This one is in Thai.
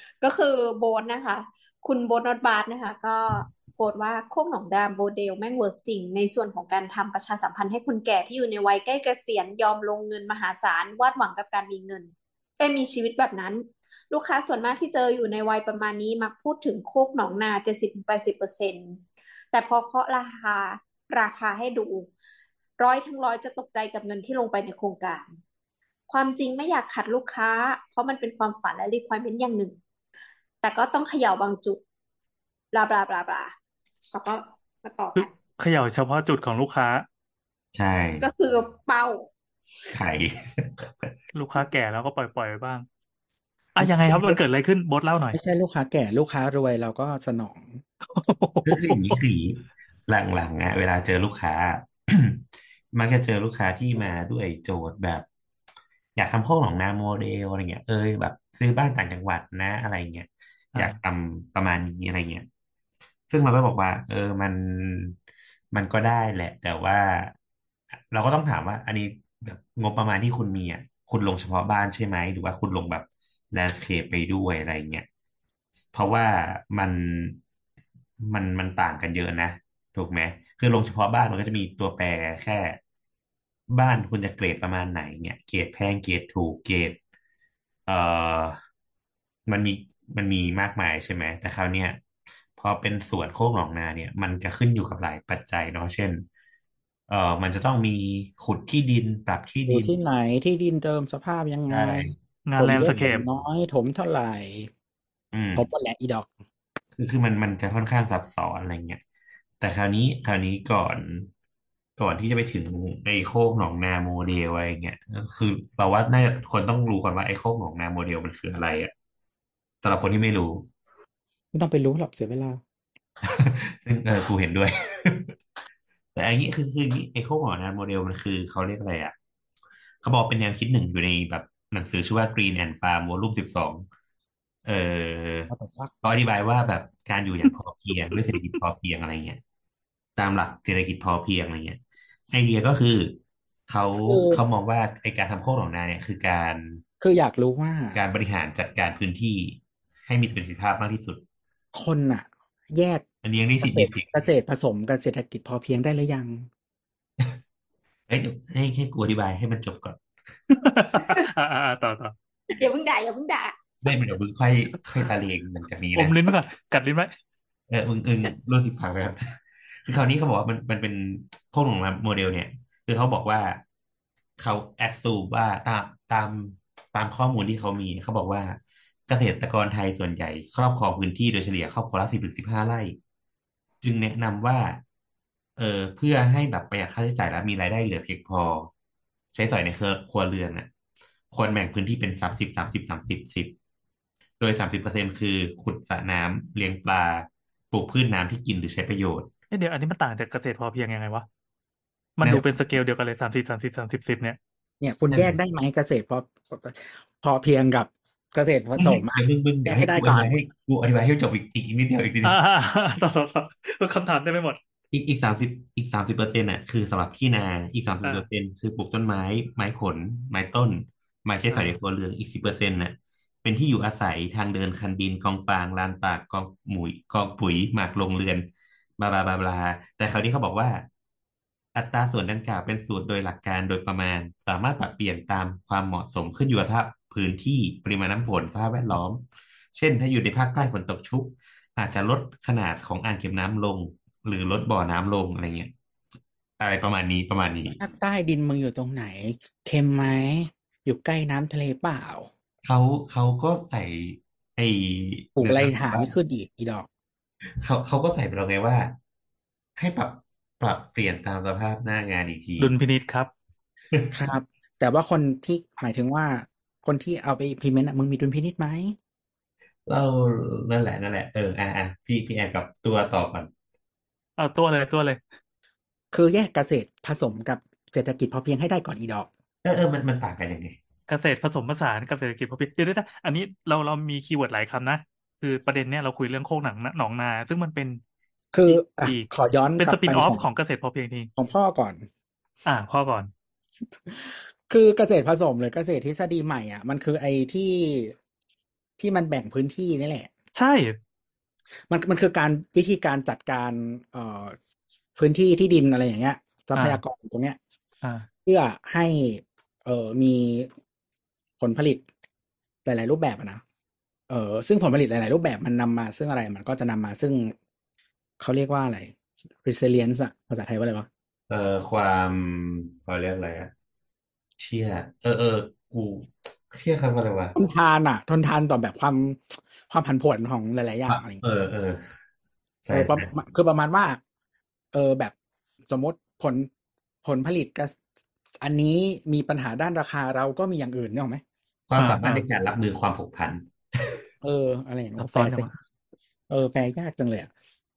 ก็คือโบทนะคะ คุณโบทนอตบาร์นะคะ ก็โพสต์ว่าโคกหนองดามโมเดลแม่งเวิร์กจริง ในส่วนของการทำประชาสัมพันธ์ให้คนแก่ที่อยู่ในวัยใกล้เกษียณยอมลงเงินมหาศาลวาดหวังกับการมีเงินเอ้ยมีชีวิตแบบนั้น ลูกค้าส่วนมากที่เจออยู่ในวัยประมาณนี้มักพูดถึงโคกหนองนาเจ็ดสิบแปดสิบเปอร์เซ็นต์แต่พอเคาะราคาราคาให้ดู ร้อยทั้งร้อยจะตกใจกับเงินที่ลงไปในโครงการ ความจริงไม่อยากขัดลูกค้า เพราะมันเป็นความฝันและ requirement อย่างหนึ่ง แต่ก็ต้องเขย่าบางจุดบลาบลาบลาบลาแล้วก็มาต่อกัน เขย่าเฉพาะจุดของลูกค้า ใช่ ก็คือเป้า ไข่ ลูกค้าแก่แล้วก็ปล่อยปล่อยไปบ้างอ่ะยังไงครับมันเกิดอะไรขึ้นโบทเล่าหน่อย ไม่ใช่ลูกค้าแก่ลูกค้ารวยเราก็สนอง คือคืออย่างนี้คืออย่างนี้หลังๆอะเวลา เจอลูกค้า มักจะเจอลูกค้าที่มาด้วยโจทย์แบบ อยากทำโคกหนองนาโมเดลอะไรเงี้ยเอยแบบ ซื้อบ้านต่างจังหวัดนะอะไรเงี้ย อ่า อยากทำประมาณนี้อะไรเงี้ยซึ่งเราก็บอกว่า เออมันมันก็ได้แหละ แต่ว่า เราก็ต้องถามว่า อันนี้แบบงบประมาณที่คุณมีอ่ะคุณลงเฉพาะบ้านใช่ไหมหรือว่าคุณลงแบบแลนด์สเคปไปด้วยอะไรเงี้ยเพราะว่ามันมันมันต่างกันเยอะนะ ถูกไหมคือลงเฉพาะบ้านมันก็จะมีตัวแปรแค่ บ้านคุณจะเกรดประมาณไหนเนี่ยเกรดแพงเกรดถูกเกรดเอ่อมันมีมันมีมากมายใช่ไหมแต่คราวเนี้ยพอเป็นสวนโคกหนองนาเนี่ย มันจะขึ้นอยู่กับหลายปัจจัยเนาะเช่น เอ่อมันจะต้องมีขุดที่ดินปรับที่ อ ดิ ยู่ น ที่ไหนที่ดินเดิมสภาพยังไง ได้ งา ถ น ม แลน เย ด์ส อะ เค ถ ป มน้อยถมเท่าไหร่ อืม ถมหมดแหละอีดอก คือคือมันมันจะค่อนข้างซับซ้อนอะไรเงี้ย แต่คราวนี้คราวนี้ก่อนก่อนที่จะไปถึงไอ้โคกหนองนาโมเดลอะไรเงี้ยคือเราว่าน่าจะคนต้องรู้ก่อนว่าไอ้โคกหนองนาโมเดลมันคืออะไรอะสำหรับคนที่ไม่รู้ ไม่ต้องไปรู้หรอกเสียเวลา ซึ่งเออกูเห็นด้วย แต่อันนี้คือคืออย่างนี้ไอ้โคกหนองนาโมเดลมันคือเขาเรียกอะไรอะเขาบอกเป็นแนวคิดหนึ่งอยู่ในแบบหนังสือชื่อว่า Green and Farm Volume สิบสองเออ What the fuck ก็อธิบายว่าแบบการอยู่อย่างพอเพียงด้วยเศรษฐกิจพอเพียงอะไรเงี้ยตามหลักเศรษฐกิจพอเพียงอะไรเงี้ยไอเดียก็คือเขา คือ เขามองว่าไอการทำโคกหนองนาเนี่ยคือการ คืออยากรู้ว่า การบริหารจัดการพื้นที่ให้มีประสิทธิภาพมากที่สุด คนน่ะ แยก อันนี้ยังได้ เก สิทธิ์ ษ มี ตร เสียง เกษตรผสมกับเศรษฐกิจพอเพียงได้หรือยัง เอ้ยเดี๋ยวให้ให้กูอธิบายให้มันจบก่อน อ่าอ่าอ่าต่อต่อ อย่าเพิ่งด่าอย่าเพิ่งด่า ได้เดี๋ยวมึงค่อยค่อยตะเลงหลังจากนี้ อ นะ มลิ้นไว้ก่อนกัดลิ้นไว้ เอออึงอึงรู้สิพังไปครับ คือคราวนี้เขาบอกว่ามันมันเป็นพวกของโมเดลเนี่ย คือเขาบอกว่าเขาแอดซูว่าตามตามตามข้อมูลที่เขามี เขาบอกว่าเกษตรกรไทยส่วนใหญ่ ครอบครองพื้นที่โดยเฉลี่ยครอบครัวละสิบถึงสิบห้าไร่ จึงแนะนำว่า เออเพื่อให้แบบประหยัดค่าใช้จ่ายและมีรายได้เหลือเพียงพอ ใช้สอยในเครือครัวเรือนน่ะ ควรแบ่งพื้นที่เป็นสามสิบสามสิบสามสิบสิบโดยสามสิบเปอร์เซ็นต์คือขุดสระน้ำเลี้ยงปลา ปลูกพืชน้ำที่กินหรือใช้ประโยชน์ เอ้ยเดี๋ยวอันนี้มันต่างจากเกษตรพอเพียงยังไงวะมัน แน่ ดูเป็นสเกลเดียวกันเลยสามสิบสามสิบสามสิบสิบเนี่ย เนี่ย คุณ ใช่ แยกได้ไหมเกษตรพอพอเพียงกับเกษตรผ ไม่ ส ให้ มอะ เดี๋ยวมึงๆ แย เดี๋ยวให้กให้ได้ กูอ ก่อ ธิ น บายให้กูอธิบายให้จบอีกอีกนิดเดียวอีกนิดเดี อ่า ยว อ่าอ่าต่อต่อต่อต่อคำถามได้ไม่หมด อีกอีกสามสิบอีกสามสิบเปอร์เซ็นต์่ะคือสำหรับที่นาอีกสามสิบ อ่า เปอร์เซ็นต์คือปลูกต้นไม้ ไม้ผล ไม้ต้น ไม้ใช้ส อ่า อยในครัวเรือนอีกสิบเปอร์เซ็นต์่ะเป็นที่อยู่อาศัยทางเดินคันดินกองฟางลานตากกองหมุยกองปุ๋ยหมากโรงเรือนบลาบลาบลาบลาแต่คราวนี้เขาบอกว่า อัตราส่วนดังกล่าวเป็นสูตรโดยหลักการโดยประมาณ สามารถปรับเปลี่ยนตามความเหมาะสมขึ้นอยู่กับสภาพพื้นที่ปริมาณน้ำฝนสภาพแวดล้อม เช่น ถ้าอยู่ในภาคใต้ฝนตกชุก อาจจะลดขนาดของอ่างเก็บน้ำลง หรือลดบ่อน้ำลงอะไรเงี้ยอะไรประมาณนี้ประมาณนี้ ภาคใต้ดินมึงอยู่ตรงไหน เค็มไหม อยู่ใกล้น้ำทะเลเปล่า เขาเขาก็ใส่ไอ้ ปลูก เดี๋ยวอะไร นะ ถาม ว่า ไม่ขึ้นอีกอีดอก เขาเขาก็ใส่ไปแล้วไงว่า ให้ปรับปรับเปลี่ยนตามสภาพหน้างานอีกที ดุลพินิจครับ ครับ แต่ว่าคนที่หมายถึงว่า คนที่เอาไปพิมพ์นะมึงมีดุลพินิจไหม เรานั่นแหละนั่นแหละเอออ่ะอ่ะพี่พี่แอนกับตัวต่อก่อน เอาตัวเลยตัวเลย คือแยกเกษตรผสมกับเศรษฐกิจพอเพียงให้ได้ก่อนอีดอก เออเออมันมันต่างกันยังไง เกษตรผสมผสานกับเศรษฐกิจพอเพียงเดี๋ยวนะอันนี้เราเรามีคีย์เวิร์ดหลายคำนะ คือประเด็นเนี่ยเราคุยเรื่องโคกหนังหนองนา ซึ่งมันเป็น คืออ่ะ อีก ขอย้อน เป็น กลั ส บ ปิ ไป นออ ข ฟ อง ของเกษตรพอเพียงที ของพ่อก่อน อ่าพ่อก่อน คือเกษตรผสมหรือเกษตรทฤษฎีใหม่อ่ะ มันคือไอ้ที่ที่มันแบ่งพื้นที่นี่แหละ ใช่ มันมันคือการวิธีการจัดการเอ่อพื้นที่ที่ดินอะไรอย่างเงี้ยทรัพยากรตรงเนี้ย อ่า เพื่อให้ เอ่อมีผลผลิตหลาย ๆ รูปแบบอะนะเอ่อซึ่งผลผลิตหลาย ๆ รูปแบบมันนำมา ซึ่งอะไรมันก็จะนำมาซึ่งเขาเรียกว่าอะไร resilience อะภาษาไทยว่าอะไรวะ เออความเขาเรียกอะไรอะเชี่ยเออเออกูเชี่ยคำว่าอะไรวะ ทนทานอะทนทานต่อแบบความความผันผวนของหลาย ๆ อย่างอะไรอย่าง เออ เงี้ย เออใช่ เออประ ใช่ มาณคือประมาณว่า เออแบบสมมติผลผลผลิตกับอันนี้มีปัญหาด้านราคาเราก็มีอย่างอื่นเนี่ยหรอกไหม ความ อ่า สามารถ อ่า ในการรับมือความผกผัน เออ อะไรอย่าง ซั เงี้บยแป ซ้อลนจัง สิ วะ เออ แปลยากจังเลยอะ